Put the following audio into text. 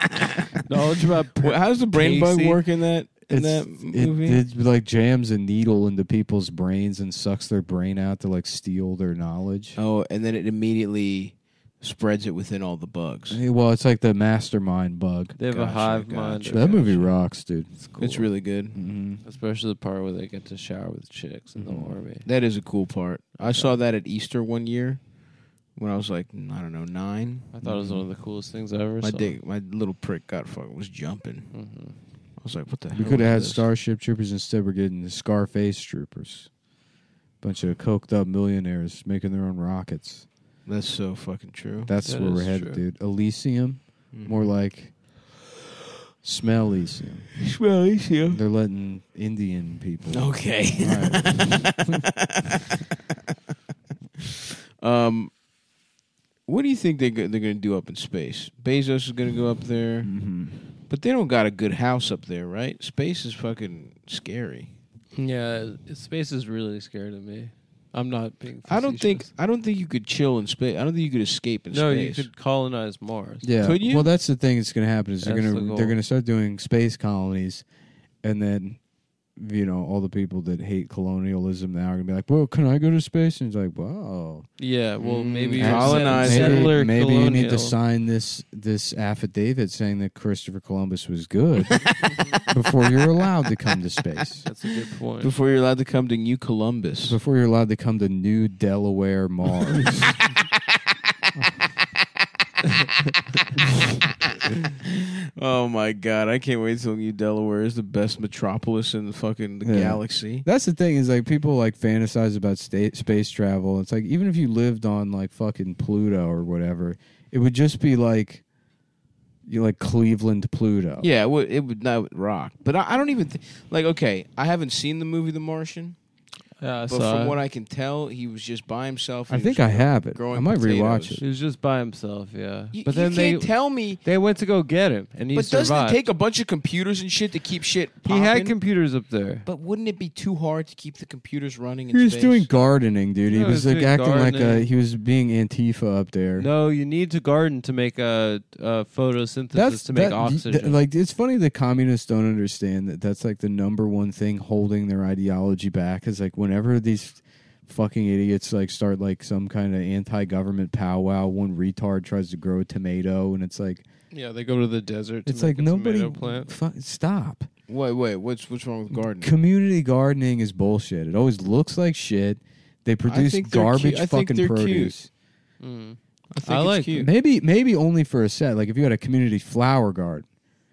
Knowledge about Wh- How's the brain bug Casey. work in that in It's- that it, movie? it, like jams a needle into people's brains and sucks their brain out to like steal their knowledge. oh, and then it immediately spreads it within all the bugs. Hey, Well, it's like the mastermind bug. They have Gotcha, a hive gotcha. mind. or That some movie shit. rocks, dude. Mm-hmm. It's cool. It's really good. especially the part where they get to shower with chicks in the army. That is a cool part. I saw that at Easter one year when I was like I don't know nine. Mm-hmm. I thought it was one Mm-hmm. of the coolest things I ever My saw. dick, my little prick got fucking was jumping. Mhm. I was like, what the hell? We could is have had this? Starship Troopers instead. We're getting the Scarface Troopers, bunch of coked up millionaires making their own rockets. That's so fucking true. Mm. That's That where we're is headed, true. dude. Elysium, more like smell Elysium. Well, you. They're letting Indian people. Okay. Right. Um, what do you think they go- they're going to do up in space? Bezos is going to go up there, Mm-hmm. but they don't got a good house up there, right? Space is fucking scary. Yeah, it- space is really scary to me. I'm not being. I don't think facetious. I don't think you could chill in space. I don't think you could escape in No, space. you could colonize Mars. Yeah. Could you? Well, that's the thing that's going to happen is they're That's going the to goal. they're going to start doing space colonies, and then you know all the people that hate colonialism now are going to be like, "Well, can I go to space?" And it's like, "Wow, Yeah, well, Mm, maybe colonize set- it. settler maybe, maybe you need to colonial. sign this this affidavit saying that Christopher Columbus was good before you're allowed to come to space." That's a good point. Before you're allowed to come to New Columbus. Before you're allowed to come to New Delaware Mars, Oh my god, I can't wait till New Delaware is the best metropolis in the fucking the Yeah. galaxy. that's the thing is like people like fantasize about sta- space travel. It's like even if you lived on like fucking Pluto or whatever, it would just be like you like Cleveland Pluto. Yeah, it would, it would not it would rock. But I, I don't even th- like. Okay, I haven't seen the movie The Martian, yeah, I but saw from it. what I can tell, he was just by himself. I and he think was I have it. growing I might potatoes. rewatch he it. was just by himself. Yeah, You, but then you they can't tell me. they went to go get him, and he But survived. doesn't it take a bunch of computers and shit to keep shit? he had popping? computers up there. but wouldn't it be too hard to keep the computers running? In He was space? doing gardening, dude. He Yeah, was he was like doing acting like a, gardening. he was being Antifa up there. No, you need to garden to make a, a photosynthesis to make that- oxygen. th- like it's funny that communists don't understand that that's like the number one thing holding their ideology back is like whenever these fucking idiots like start like some kind of anti-government powwow, one retard tries to grow a tomato and it's like yeah, they go to the desert. To it's make like a nobody tomato plant. Mm-hmm. fu- stop. Wait, wait. What's what's wrong with gardening? Community gardening is bullshit. It always looks like shit. They produce think they're cute. garbage I think fucking they're cute. produce. Mm. I, think I it's like cute. Maybe maybe only for a set. Like if you had a community flower guard,